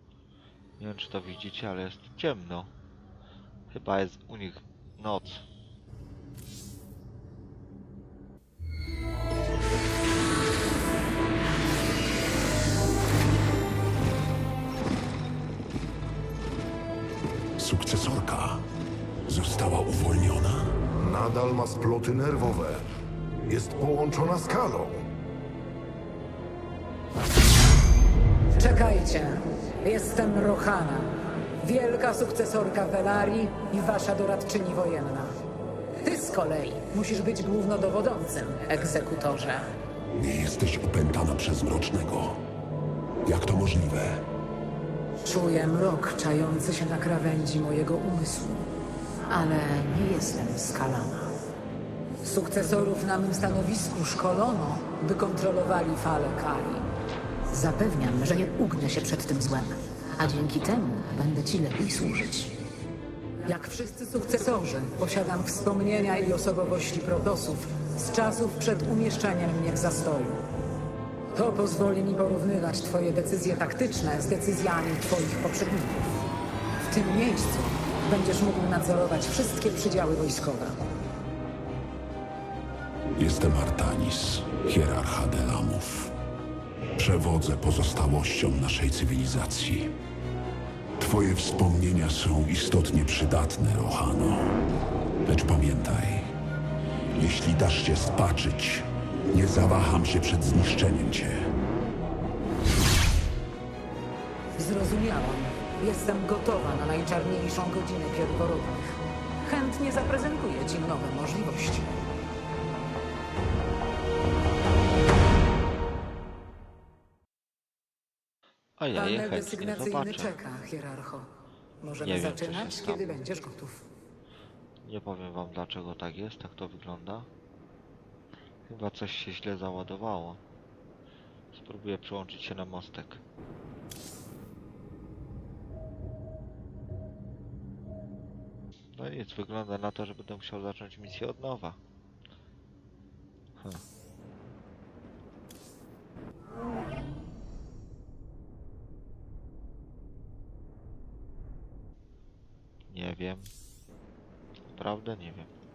Nie wiem czy to widzicie, ale jest ciemno. Chyba jest u nich noc. Sukcesorka została uwolniona? Nadal ma sploty nerwowe. Jest połączona z Kalą. Czekajcie. Jestem Rohana, wielka sukcesorka Velarii i wasza doradczyni wojenna. Ty z kolei musisz być głównodowodzącym, egzekutorze. Nie jesteś opętana przez mrocznego. Jak to możliwe? Czuję mrok czający się na krawędzi mojego umysłu, ale nie jestem skalana. Sukcesorów na mym stanowisku szkolono, by kontrolowali falę Kali. Zapewniam, że nie ugnę się przed tym złem, a dzięki temu będę ci lepiej służyć. Jak wszyscy sukcesorzy, posiadam wspomnienia i osobowości protosów z czasów przed umieszczeniem mnie w zastoju. To pozwoli mi porównywać twoje decyzje taktyczne z decyzjami twoich poprzedników. W tym miejscu będziesz mógł nadzorować wszystkie przydziały wojskowe. Jestem Artanis, hierarcha Delamów. Przewodzę pozostałościom naszej cywilizacji. Twoje wspomnienia są istotnie przydatne, Rohano. Lecz pamiętaj, jeśli dasz się spaczyć, nie zawaham się przed zniszczeniem cię. Zrozumiałam. Jestem gotowa na najczarniejszą godzinę pierworodnych. Chętnie zaprezentuję ci nowe możliwości. A ja je Panel chętnie desygnacyjny zobaczę. czeka, hierarcho. Możemy Nie wiem, co się zaczynać, kiedy będziesz gotów. Nie powiem wam dlaczego tak jest, tak to wygląda. Chyba coś się źle załadowało. Spróbuję przyłączyć się na mostek. No i nic, wygląda na to, że będę musiał zacząć misję od nowa. Nie wiem. Naprawdę nie wiem.